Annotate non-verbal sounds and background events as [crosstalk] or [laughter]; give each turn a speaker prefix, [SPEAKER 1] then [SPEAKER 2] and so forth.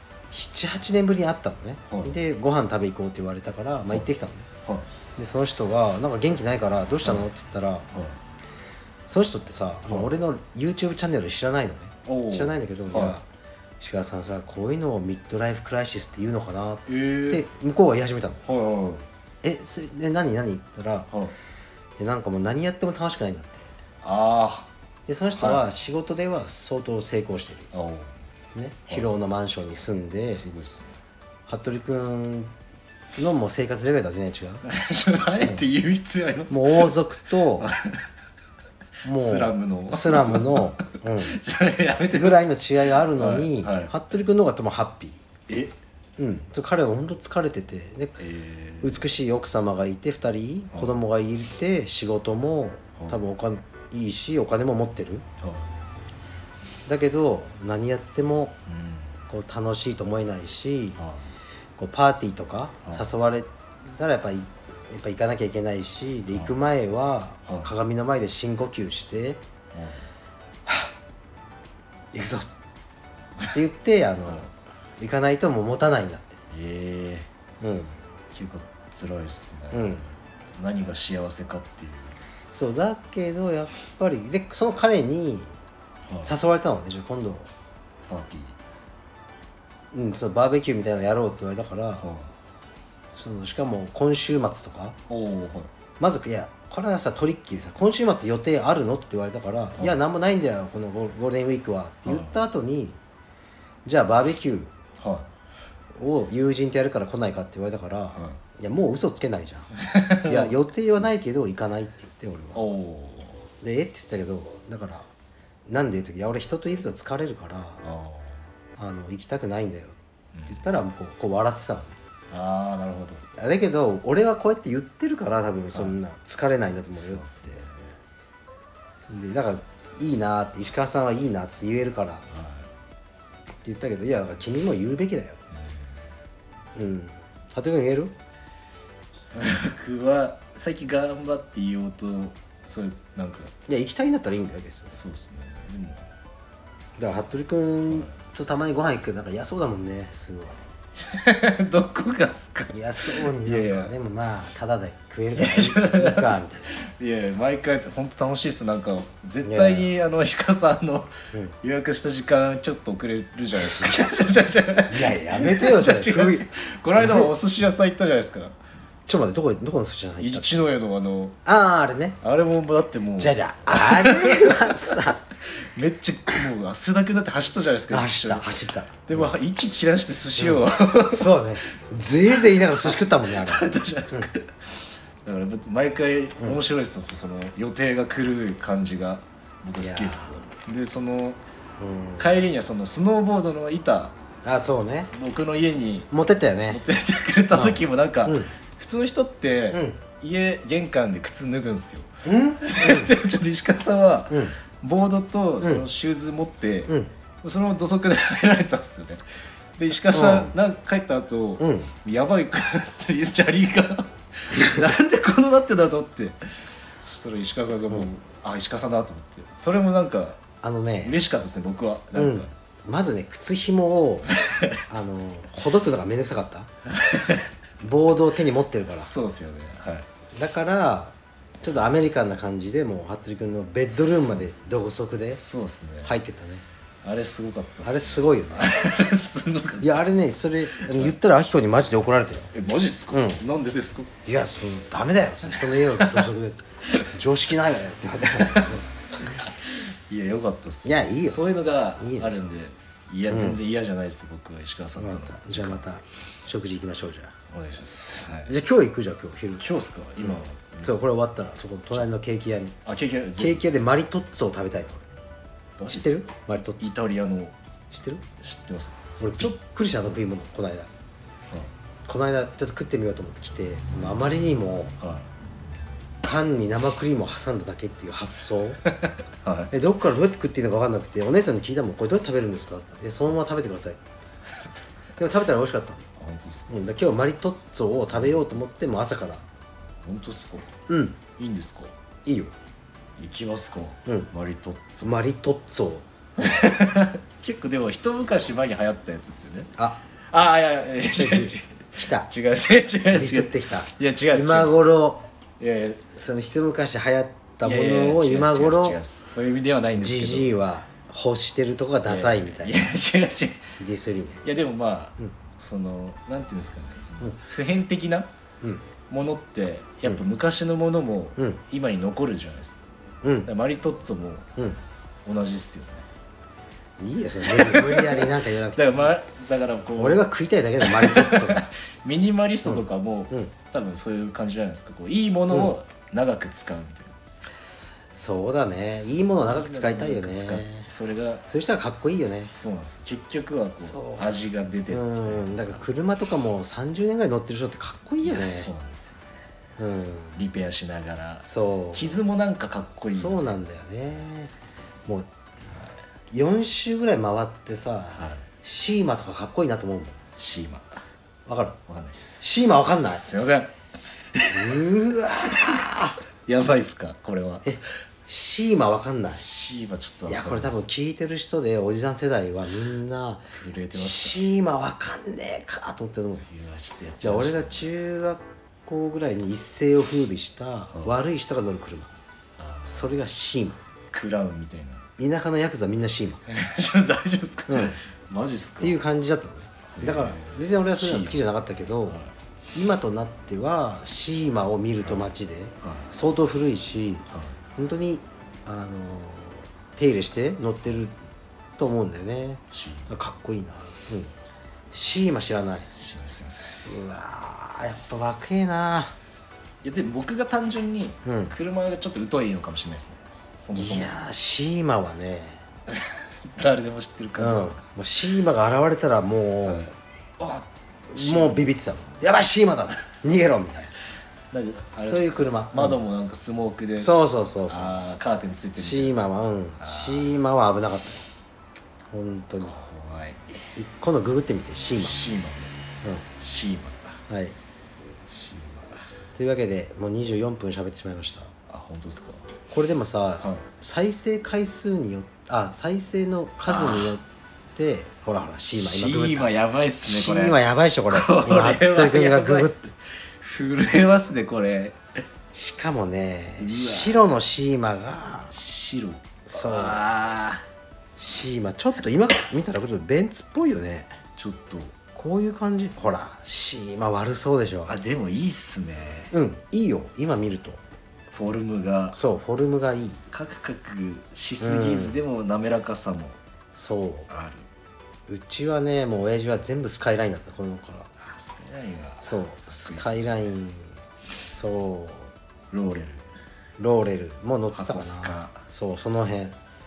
[SPEAKER 1] 78年ぶりに会ったのね、
[SPEAKER 2] はい
[SPEAKER 1] でご飯食べ行こうって言われたから、まあ、行ってきたのね
[SPEAKER 2] はい
[SPEAKER 1] でその人が「なんか元気ないからどうしたの?」って言ったら、
[SPEAKER 2] はい
[SPEAKER 1] その人ってさ、あの俺の YouTube チャンネル知らないの
[SPEAKER 2] おう
[SPEAKER 1] ね知らないんだけど、
[SPEAKER 2] はい
[SPEAKER 1] いや石川さんさこういうのをミッドライフクライシスって言うのかなって
[SPEAKER 2] えー、
[SPEAKER 1] 向こうが言い始めたの
[SPEAKER 2] はいは
[SPEAKER 1] 「えそれで何何?」って言ったら
[SPEAKER 2] いはい
[SPEAKER 1] 「えなんかもう何やっても楽しくないんだ」って
[SPEAKER 2] あ
[SPEAKER 1] でその人は仕事では相当成功して
[SPEAKER 2] ーあお
[SPEAKER 1] る、ね、疲労のマンションに住んで、
[SPEAKER 2] すごいっすね
[SPEAKER 1] 服部君のもう生活レベルとは全然違 [laughs] う
[SPEAKER 2] ちょっとあえて言う必要あります
[SPEAKER 1] もう王族ともう
[SPEAKER 2] スラムの
[SPEAKER 1] スラムの、う
[SPEAKER 2] じゃあやめて
[SPEAKER 1] ん、ぐらいの違いがあるのに、
[SPEAKER 2] はいはい
[SPEAKER 1] 服部君の方がともハッピ
[SPEAKER 2] え
[SPEAKER 1] ー、うん、そう彼は本当疲れててで
[SPEAKER 2] え
[SPEAKER 1] 美しい奥様がいて2人子供がいて仕事も多分お金いいしお金も持ってる
[SPEAKER 2] ー、はい
[SPEAKER 1] だけど何やっても
[SPEAKER 2] うん
[SPEAKER 1] こう楽しいと思えないし
[SPEAKER 2] は
[SPEAKER 1] こうパーティーとか
[SPEAKER 2] はい
[SPEAKER 1] 誘われたらやっぱりやっぱ行かなきゃいけないしで行く前は
[SPEAKER 2] はい
[SPEAKER 1] 鏡の前で深呼吸して
[SPEAKER 2] いはい
[SPEAKER 1] 「行くぞ!」って言ってあの行かないともう持たないんだって
[SPEAKER 2] え
[SPEAKER 1] うん
[SPEAKER 2] え結構辛いっすね、
[SPEAKER 1] うん
[SPEAKER 2] 何が幸せかっていう、
[SPEAKER 1] そうだけどやっぱりでその彼に
[SPEAKER 2] はい
[SPEAKER 1] 誘われたのでじゃあ今度、
[SPEAKER 2] パーティ
[SPEAKER 1] うん、そのバーベキューみたいなのやろうって言われたから
[SPEAKER 2] ー、はい
[SPEAKER 1] そのしかも今週末とか
[SPEAKER 2] おおはい
[SPEAKER 1] まずいやこれはさトリッキーでさ今週末予定あるのって言われたから、い、や何もないんだよこのゴゴールデンウィークはって言った後に、じゃあバーベキュ
[SPEAKER 2] は
[SPEAKER 1] ーを友人とやるから来ないかって言われたから、、
[SPEAKER 2] はい
[SPEAKER 1] やもう嘘つけないじゃ [laughs] んいや予定はないけど行かないって言って
[SPEAKER 2] い
[SPEAKER 1] 俺は
[SPEAKER 2] おお
[SPEAKER 1] でえって言ってたけどだからなんでって言ったらいや俺人といると疲れるから
[SPEAKER 2] あ
[SPEAKER 1] あの行きたくないんだよって言ったらもうこうこう笑ってたのね
[SPEAKER 2] ーあーなるほど
[SPEAKER 1] だけど俺はこうやって言ってるから多分そんな疲れないんだと思うよって、でだからいいなーって石川さんはいいなって言えるからって
[SPEAKER 2] は
[SPEAKER 1] 言ったけどいやだから君も言うべきだようん服部君言える
[SPEAKER 2] 僕は最近頑張って言おうとそういうなんか
[SPEAKER 1] いや行きたいんだったらいいんだよ別に
[SPEAKER 2] そうですねでも [laughs]
[SPEAKER 1] だから服部君とたまにご飯行くけどなんか嫌そうだもんねすごい
[SPEAKER 2] どこがっすか
[SPEAKER 1] 嫌そうになんか
[SPEAKER 2] いやいや
[SPEAKER 1] でもまあただで食えるからいいかみたいない
[SPEAKER 2] や毎回本当楽しいっすなんか絶対にあの石川さんの、予約した時間ちょっと遅れるじゃないですか違う違う違
[SPEAKER 1] [laughs]
[SPEAKER 2] う
[SPEAKER 1] いややめてよじゃあ
[SPEAKER 2] [laughs] 違う違う
[SPEAKER 1] ふい
[SPEAKER 2] この間もお寿司屋さん行ったじゃないです
[SPEAKER 1] [laughs]
[SPEAKER 2] か
[SPEAKER 1] ちょっと待ってどこどこの寿司屋さん行った
[SPEAKER 2] 一之江のあの
[SPEAKER 1] ああーあれね
[SPEAKER 2] あれもだってもう
[SPEAKER 1] じゃあじゃああれはさ
[SPEAKER 2] めっちゃもう汗だくになって走ったじゃないですか
[SPEAKER 1] 走っ
[SPEAKER 2] 一緒
[SPEAKER 1] た
[SPEAKER 2] に
[SPEAKER 1] 走った
[SPEAKER 2] でも息切らして寿司を、
[SPEAKER 1] そうねぜいぜい言いながら寿司食ったもんねあれ
[SPEAKER 2] あったじゃないですか、だから毎回面白いですよ、その予定が狂う感じが僕好きですよでその帰りにはそのスノーボードの板
[SPEAKER 1] あそうね
[SPEAKER 2] 僕の家に
[SPEAKER 1] モテたよ
[SPEAKER 2] 持っ
[SPEAKER 1] ね
[SPEAKER 2] てってくれた時もなんか、
[SPEAKER 1] うん
[SPEAKER 2] 普通の人って、
[SPEAKER 1] うん
[SPEAKER 2] 家玄関で靴脱ぐんですよ、
[SPEAKER 1] うん
[SPEAKER 2] [laughs] でちょっと石川さんは、
[SPEAKER 1] うん
[SPEAKER 2] ボードとそのシューズ持って、
[SPEAKER 1] うん
[SPEAKER 2] その土足で入られたんですよねで石川さん、なんか帰った後、
[SPEAKER 1] うん
[SPEAKER 2] やばいかって砂利が [laughs] なんでこのなってんだと思ってそしたら石川さんがもう、あ石川さんだと思ってそれもなんか
[SPEAKER 1] あのね
[SPEAKER 2] 嬉しかったですね僕はな
[SPEAKER 1] うんん
[SPEAKER 2] か、
[SPEAKER 1] まずね靴紐をあのほどくのがめんどくさかったボードを手に持ってるから
[SPEAKER 2] そうですよねはい
[SPEAKER 1] だからちょっとアメリカンな感じでもう服部君のベッドルームまで同足で
[SPEAKER 2] そうですね、
[SPEAKER 1] 入ってったね
[SPEAKER 2] あれすごかったっす
[SPEAKER 1] あれすごいよね
[SPEAKER 2] あれすごかった
[SPEAKER 1] いやあれねそれあの言ったらアキコにマジで怒られたよ
[SPEAKER 2] えマジっすか、
[SPEAKER 1] う
[SPEAKER 2] なんでですか
[SPEAKER 1] いやそのダメだよ人の家を土足で常識ないわよって言われたから
[SPEAKER 2] いやよかったっす
[SPEAKER 1] いやいいよ
[SPEAKER 2] そういうのがあ
[SPEAKER 1] いいです
[SPEAKER 2] るんでいや全然嫌じゃないです、僕は石川さんと
[SPEAKER 1] ま
[SPEAKER 2] の
[SPEAKER 1] た [laughs] じゃあまた食事行きましょうじゃあ
[SPEAKER 2] お願いします、はい、
[SPEAKER 1] じゃあ今日行くじゃん今日昼
[SPEAKER 2] 今日っすか今、
[SPEAKER 1] そうこれ終わったらそこの隣のケーキ屋に
[SPEAKER 2] あ経験
[SPEAKER 1] ケーキ屋でマリトッツォを食べたいと
[SPEAKER 2] マジ
[SPEAKER 1] 知
[SPEAKER 2] っ
[SPEAKER 1] って
[SPEAKER 2] す
[SPEAKER 1] る
[SPEAKER 2] か
[SPEAKER 1] マリトッツ
[SPEAKER 2] イ
[SPEAKER 1] ォ
[SPEAKER 2] タリアの
[SPEAKER 1] 知ってる
[SPEAKER 2] 知ってます
[SPEAKER 1] 俺びっくりしたあの食い物この間この間ちょっと食ってみようと思って来てそのあまりにも
[SPEAKER 2] は
[SPEAKER 1] パンに生クリームを挟んだだけっていう発 [laughs] 想
[SPEAKER 2] いはい
[SPEAKER 1] えどっからどうやって食っていいのか分かんなくてお姉さんに聞いたもんこれどうやって食べるんですかって言ったらいやそのまま食べてくださいってでも食べたら美味しかった
[SPEAKER 2] あ本当ですか
[SPEAKER 1] うん、だから今日マリトッツォを食べようと思ってもう朝から
[SPEAKER 2] 本当ですか
[SPEAKER 1] うん
[SPEAKER 2] いいんですか
[SPEAKER 1] いいよ
[SPEAKER 2] 行きますか、
[SPEAKER 1] うん
[SPEAKER 2] マリトッツォ
[SPEAKER 1] マリトッツォ
[SPEAKER 2] 結構でも一昔前に流行ったやつですよね
[SPEAKER 1] あ
[SPEAKER 2] ああいやいやいや違う違う
[SPEAKER 1] 来た
[SPEAKER 2] 違う違う違
[SPEAKER 1] デ
[SPEAKER 2] う
[SPEAKER 1] ィスってきた
[SPEAKER 2] いや違う違う
[SPEAKER 1] 今頃
[SPEAKER 2] いやいや
[SPEAKER 1] その一昔流行ったも
[SPEAKER 2] いやいや
[SPEAKER 1] のを
[SPEAKER 2] 違う
[SPEAKER 1] 今
[SPEAKER 2] 違う違
[SPEAKER 1] 頃
[SPEAKER 2] うそういう意味ではないんですけど
[SPEAKER 1] ジジイは欲してるとこがダサいみたい
[SPEAKER 2] い
[SPEAKER 1] な
[SPEAKER 2] や違う違う
[SPEAKER 1] ディスりね
[SPEAKER 2] いやでもまあ、そのなんていうんですかねその普遍的な
[SPEAKER 1] うん
[SPEAKER 2] ものってやっぱ昔のものも
[SPEAKER 1] うん
[SPEAKER 2] 今に残るじゃないですか,、
[SPEAKER 1] う
[SPEAKER 2] だか
[SPEAKER 1] ん
[SPEAKER 2] らマリトッツォも
[SPEAKER 1] うん
[SPEAKER 2] 同じっすよね
[SPEAKER 1] いいよそれ無理無理やりなんか言わなくて
[SPEAKER 2] だから,、まあ、だからこう
[SPEAKER 1] 俺は食いたいだけだマリトッツ
[SPEAKER 2] [laughs]
[SPEAKER 1] ォ
[SPEAKER 2] ミニマリストとかも、
[SPEAKER 1] うんうん
[SPEAKER 2] 多分そういう感じじゃないですかこういいものを長く使うみたいな、
[SPEAKER 1] そうだねいいものを長く使いたいよね
[SPEAKER 2] 長く使うそれが
[SPEAKER 1] そうしたらかっこいいよね
[SPEAKER 2] そうなんです結局はこ
[SPEAKER 1] そう
[SPEAKER 2] う味が出てる、
[SPEAKER 1] うんだから車とかも30年ぐらい乗ってる人ってかっこいいよね
[SPEAKER 2] そうなんですよ
[SPEAKER 1] うん
[SPEAKER 2] リペアしながら
[SPEAKER 1] そう
[SPEAKER 2] 傷もなんかかっこいい
[SPEAKER 1] そうなんだよねもう4周ぐらい回ってさ、
[SPEAKER 2] い
[SPEAKER 1] シーマとかかっこいいなと思うもん
[SPEAKER 2] シーマ
[SPEAKER 1] わかる
[SPEAKER 2] わかんないです
[SPEAKER 1] シーマわかんない
[SPEAKER 2] すいません
[SPEAKER 1] うわ
[SPEAKER 2] やばいっすかこれは
[SPEAKER 1] シーマわかんない
[SPEAKER 2] シーマちょっ
[SPEAKER 1] い
[SPEAKER 2] とわ
[SPEAKER 1] や
[SPEAKER 2] か
[SPEAKER 1] これ
[SPEAKER 2] んな
[SPEAKER 1] 多分聞いてる人でおじさん世代はみんな
[SPEAKER 2] 震えてます
[SPEAKER 1] シーマわかんねえかと思ってると思うよ
[SPEAKER 2] いやちょっとやっち
[SPEAKER 1] じ
[SPEAKER 2] ゃ
[SPEAKER 1] ゃあ
[SPEAKER 2] いまし
[SPEAKER 1] 俺
[SPEAKER 2] た
[SPEAKER 1] が中学校ぐらいに一世を風靡した悪い人が乗る車
[SPEAKER 2] あ
[SPEAKER 1] それがシーマ
[SPEAKER 2] クラウンみたいな [laughs]
[SPEAKER 1] 田舎のヤクザみんなシーマっ
[SPEAKER 2] ちょっと大丈夫っすか、マジっすか
[SPEAKER 1] ていう感じだったのねだから別に俺はそれは好きじゃなかったけど今となってはシーマを見ると街で相当古いし
[SPEAKER 2] はい
[SPEAKER 1] 本当にあの手入れして乗ってると思うんだよね
[SPEAKER 2] シー
[SPEAKER 1] かっこいいな、うん、シーマ知らない
[SPEAKER 2] マシーマすいません
[SPEAKER 1] うわーやっぱ若えない
[SPEAKER 2] やでも僕が単純に
[SPEAKER 1] うん
[SPEAKER 2] 車がちょっと疎いのかもしれないですね、そもそ
[SPEAKER 1] い
[SPEAKER 2] も
[SPEAKER 1] やーシーマはね
[SPEAKER 2] 誰でも知ってる
[SPEAKER 1] うん
[SPEAKER 2] 感じ
[SPEAKER 1] もうシーマが現れたらもう、
[SPEAKER 2] です、あ
[SPEAKER 1] もうビビってたもんやばいシーマだ逃げろみたい
[SPEAKER 2] なんかあ
[SPEAKER 1] な
[SPEAKER 2] れ
[SPEAKER 1] そういう車
[SPEAKER 2] 窓もなんかスモークで、
[SPEAKER 1] うんそうそうそうそう
[SPEAKER 2] あーカーテンついてる
[SPEAKER 1] シーマはうんシーマは危なかったよ本当に
[SPEAKER 2] 怖はい
[SPEAKER 1] 今度ググってみてシー
[SPEAKER 2] シーマン
[SPEAKER 1] マン、
[SPEAKER 2] シー
[SPEAKER 1] う
[SPEAKER 2] マン
[SPEAKER 1] ん、はい
[SPEAKER 2] シー
[SPEAKER 1] というわけでもう24分喋ってしまいました
[SPEAKER 2] マンあ本当ですか
[SPEAKER 1] これでもさ、
[SPEAKER 2] い
[SPEAKER 1] 再生回数によっあ再生の数によってほらほらシーマ
[SPEAKER 2] シ
[SPEAKER 1] ン今ググっ
[SPEAKER 2] ー
[SPEAKER 1] た
[SPEAKER 2] マンやばいっす
[SPEAKER 1] シ
[SPEAKER 2] ねこれ
[SPEAKER 1] ーマンやばいっしょこれ
[SPEAKER 2] これは
[SPEAKER 1] 今服部君がグ
[SPEAKER 2] や
[SPEAKER 1] グ
[SPEAKER 2] ばい
[SPEAKER 1] っ
[SPEAKER 2] っす震えますねこれ
[SPEAKER 1] しかもね白のシーマが
[SPEAKER 2] 白
[SPEAKER 1] そう
[SPEAKER 2] あ
[SPEAKER 1] シーマちょっと今見たらちょっとベンツっぽいよね
[SPEAKER 2] ーちょっと
[SPEAKER 1] こういう感じほらシーマ悪そうでしょ
[SPEAKER 2] あでもいいっすね
[SPEAKER 1] うんいいよ今見ると
[SPEAKER 2] フォルムが
[SPEAKER 1] そうフォルムがいい
[SPEAKER 2] カクカクしすぎず、でも滑らかさも
[SPEAKER 1] そ
[SPEAKER 2] ある
[SPEAKER 1] ううちはねもう親父は全部スカイラインだったこの頃から
[SPEAKER 2] あ少ないわ
[SPEAKER 1] そうスカイラインそう
[SPEAKER 2] ローレル
[SPEAKER 1] ローレルも乗ってたか
[SPEAKER 2] 箱
[SPEAKER 1] な
[SPEAKER 2] スカ
[SPEAKER 1] そうその辺